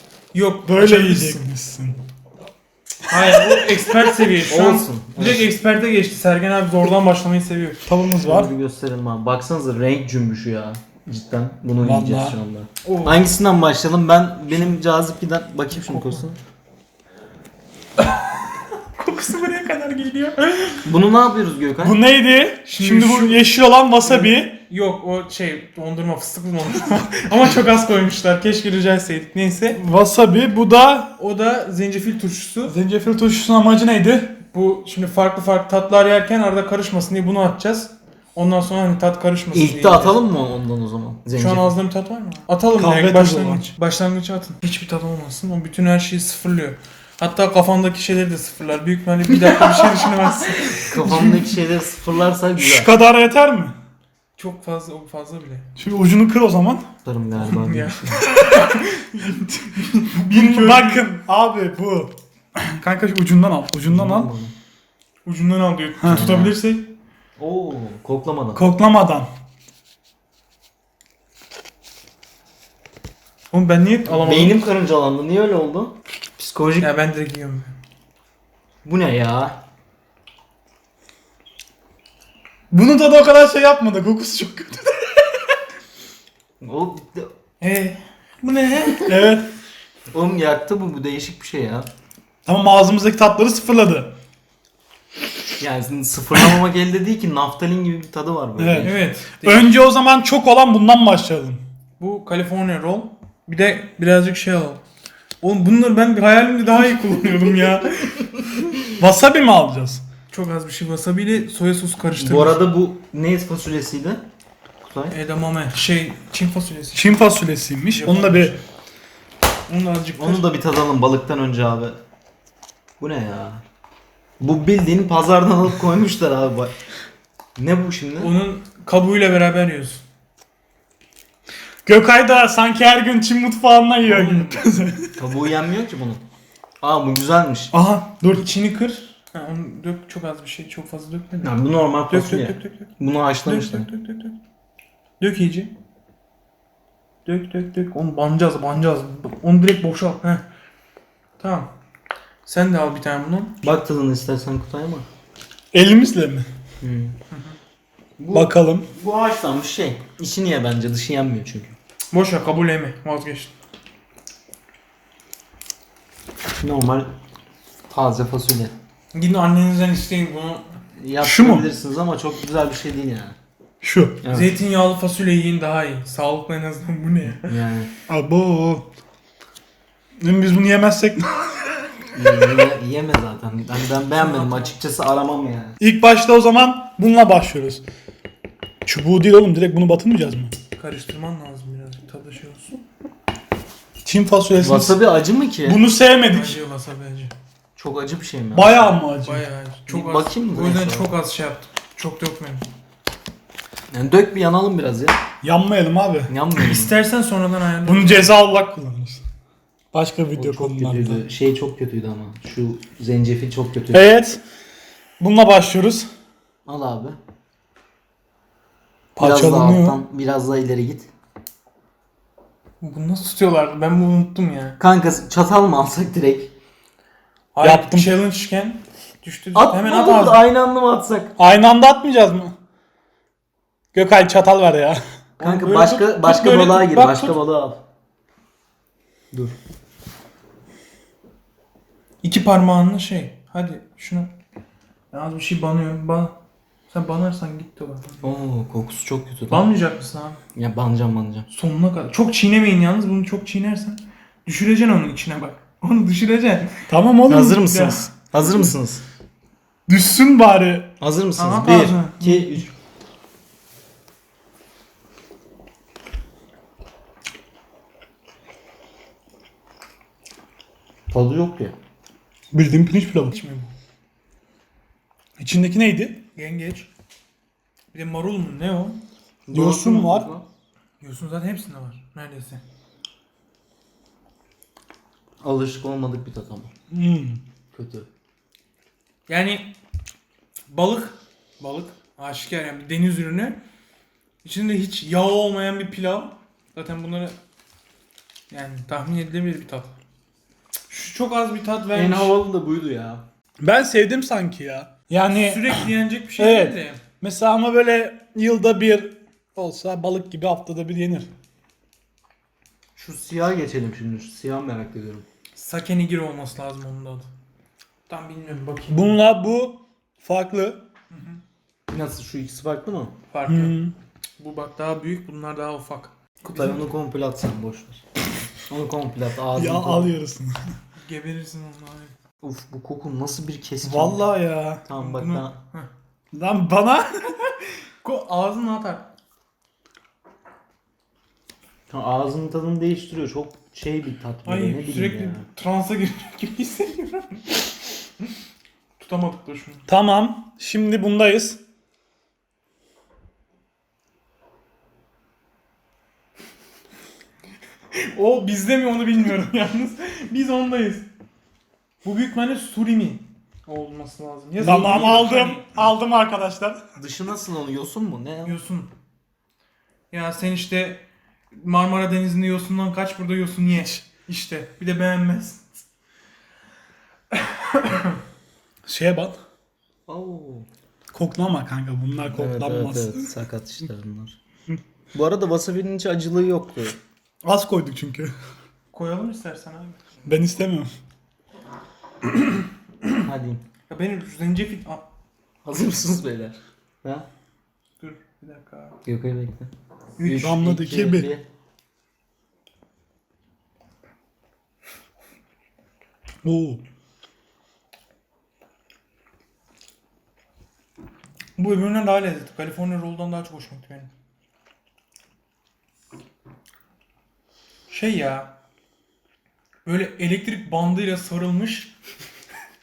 Yok Böyle yiyecekmişsin. Hayır bu expert seviye. Şu an Olsun. direkt experte geçti. Sergen abi zordan başlamayı seviyor. Tavamız var. Var. Bir gösterelim abi. Baksanıza renk cümbüşü ya. Cidden. Bunu Vallahi. yiyeceğiz şu anda. Oo. Hangisinden başlayalım? Ben benim cazip giden bakayım şunu kokusuna. Kokusu buraya kadar geliyor. Bunu ne yapıyoruz Gökhan? Bu neydi? Şimdi, Şimdi bu şu- yeşil olan wasabi. Yok o şey dondurma fıstıklı dondurma. Ama çok az koymuşlar. Keşke rica etseydik. Neyse. Wasabi. Bu da O da zencefil turşusu. zencefil turşusunun amacı neydi? Bu şimdi farklı farklı tatlar yerken arada karışmasın diye bunu atacağız. Ondan sonra hani tat karışmasın diye. İlk de atalım mı ondan o zaman? Şu Zencefil. an ağzında bir tat var mı? Atalım Kahve direkt tadı başlangıç. Başlangıç atın. Hiçbir tat olmasın. O bütün her şeyi sıfırlıyor. Hatta kafandaki şeyleri de sıfırlar. Büyük ihtimalle bir dakika bir şey düşünemezsin. Kafamdaki şeyleri sıfırlarsa Şu güzel. kadar yeter mi? Çok fazla o fazla bile. Şu ucunu kır o zaman. Tutarım galiba. Ya. Bir bakın abi bu. Kanka şu ucundan al. Ucundan al. Ucundan al diyor. Tutabilirsek. Oo, koklamadan. Koklamadan. Oğlum ben niye alamadım? Beynim karıncalandı. Niye öyle oldu? Psikolojik. Ya ben direkt yiyorum. Bu ne ya? Bunun tadı o kadar şey yapmadı. Kokusu çok kötü. O, Eee. Bu ne? evet. oğlum yaktı bu. Bu değişik bir şey ya. Tamam ağzımızdaki tatları sıfırladı. Yani sıfırlamamak elde değil ki. Naftalin gibi bir tadı var böyle. Evet. evet. Önce o zaman çok olan bundan başlayalım. Bu California roll. Bir de birazcık şey alalım. Oğlum bunları ben hayalimde daha iyi kullanıyordum ya. Wasabi mi alacağız? Çok az bir şey wasabi ile soya sosu karıştırmış. Bu arada bu ne fasulyesiydi? Kutay. Edamame. Şey Çin fasulyesi. Çin fasulyesiymiş. Onu da bir Onu da azıcık Onu da bir tadalım balıktan önce abi. Bu ne ya? Bu bildiğin pazardan alıp koymuşlar abi bak. Ne bu şimdi? Onun kabuğuyla beraber yiyorsun. Gökay da sanki her gün Çin mutfağından yiyor gibi. Kabuğu yenmiyor ki bunun. Aa bu güzelmiş. Aha dur. İçini kır. Ha, onu dök çok az bir şey. Çok fazla dökme. de. Yani bu normal Dök fasulye. dök dök dök. Bunu Dök haşlamışlar. dök dök dök dök. Dök iyice. Dök dök dök. Onu banacağız banacağız. Onu direkt boşalt. Heh. Tamam. Sen de al bir tane bunun. Bak tadını istersen Kutay ama. Elimizle mi? Bu, Bakalım. bu haşlanmış şey. İçini ye bence dışı yenmiyor çünkü. Boş ver kabul eme. Vazgeçtim. Normal taze fasulye. Gidin annenizden isteyin bunu. Yapabilirsiniz ama çok güzel bir şey değil yani. Şu. Evet. Zeytinyağlı fasulye yiyin daha iyi. Sağlıklı en azından bu ne ya? Yani Abo. Şimdi biz bunu yemezsek ye- yeme zaten. Ben, ben beğenmedim açıkçası aramam yani. İlk başta o zaman bununla başlıyoruz. Çubuğu değil oğlum direkt bunu batırmayacağız mı? Karıştırman lazım birazcık tadı şey olsun. Çin fasulyesi. Wasabi acı mı ki? Bunu sevmedik. Acı wasabi acı. Çok acı bir şey mi? Bayağı mı acı? Bayağı acı. Çok Bir az. bakayım mı O yüzden neyse. çok az şey yaptım. Çok dökmedim. Yani dök bir yanalım biraz ya. Yanmayalım abi. Yanmıyor. İstersen sonradan ayarla. Bunu ceza olarak kullanırız. Başka video kötüydü. Şey çok kötüydü ama. Şu zencefil çok kötü. Evet. Bununla başlıyoruz. Al abi. Biraz daha Parçalanıyor. alttan, biraz daha ileri git. Bunu nasıl tutuyorlardı? Ben bunu unuttum ya. Kanka çatal mı alsak direkt? Hayır, Yaptım. Challenge'ken düştü. At Hemen at ağzına. aynı anda mı atsak? Aynı anda atmayacağız mı? Gökay çatal ver ya. Kanka Böyle başka tut, tut başka böyle balığa tut, gir, bak başka tut. balığa al. İki parmağınla şey. Hadi şunu. Ben az bir şey banıyorum. Ban. Sen banarsan gitti o. Oo kokusu çok kötü. Banmayacak mısın abi? Ya banacağım banacağım. Sonuna kadar. Çok çiğnemeyin yalnız. Bunu çok çiğnersen düşüreceksin onun içine bak. Onu düşüreceksin. Tamam oğlum. Hazır mısınız? Hazır mısınız? Düşsün bari. Hazır mısınız? Aha, 1, ağzına. 2, 3. Tadı yok ya. Bildiğin pirinç pilavı. Bu. İçindeki neydi? Yengeç. Bir de marul mu ne o? Yosun var. Yosun zaten hepsinde var. Neredeyse. Alışık olmadık bir tat ama. Hmm. Kötü. Yani balık, balık aşikar yani bir deniz ürünü. İçinde hiç yağ olmayan bir pilav. Zaten bunları yani tahmin edilebilir bir tat. Şu çok az bir tat En vermiş. havalı da buydu ya. Ben sevdim sanki ya. Yani Sürekli yenecek bir şey Evet. değil de. mesela ama böyle yılda bir olsa balık gibi haftada bir yenir. Şu siyah geçelim şimdi. Şu siyah merak ediyorum. Sake nigiri olması lazım onun da adı. Tam bilmiyorum bakayım. Bununla bu farklı. Nasıl şu ikisi farklı mı? Farkı. Hmm. Bu bak daha büyük bunlar daha ufak. Kutay onu komple at sen boş ver. Onu komple at ağzını Ya al yarısını. Geberirsin onları. Uf bu koku nasıl bir keskin. Vallahi ya. Tamam bak Bunu- ben Lan bana Ko ağzına atar. Ha, ağzının tadını değiştiriyor. Çok şey bir tat böyle ne Ay bileyim sürekli ya. transa girmiş gibi hissediyorum. Tutamadık da şunu. Tamam. Şimdi bundayız. O bizde mi onu bilmiyorum yalnız. Biz ondayız. Bu büyük ihtimalle surimi olması lazım. Ya Tamam ya aldım. hani Aldım arkadaşlar. Dışı nasıl onu yosun mu? Ne? Yosun. Ya sen işte Marmara Denizi'nde yosundan kaç burada yosun ye. İşte bir de beğenmez. Şeye bak. Oo. Koklama kanka bunlar Evet, koklanmaz. evet, evet. Sakat işler bunlar. Bu arada wasabi'nin hiç acılığı yoktu. Az koyduk çünkü. Koyalım istersen abi. Ben istemiyorum. Hadi. Ya benim zencefil... Aa, Hazır mısınız beyler? Ha? dur bir dakika abi. Gökay bekle. Üç. Damladı iki, bir. Oo. Bu öbüründen daha lezzetli. California Roll'dan daha çok hoşuma gitti benim. Şey ya. Böyle elektrik bandıyla sarılmış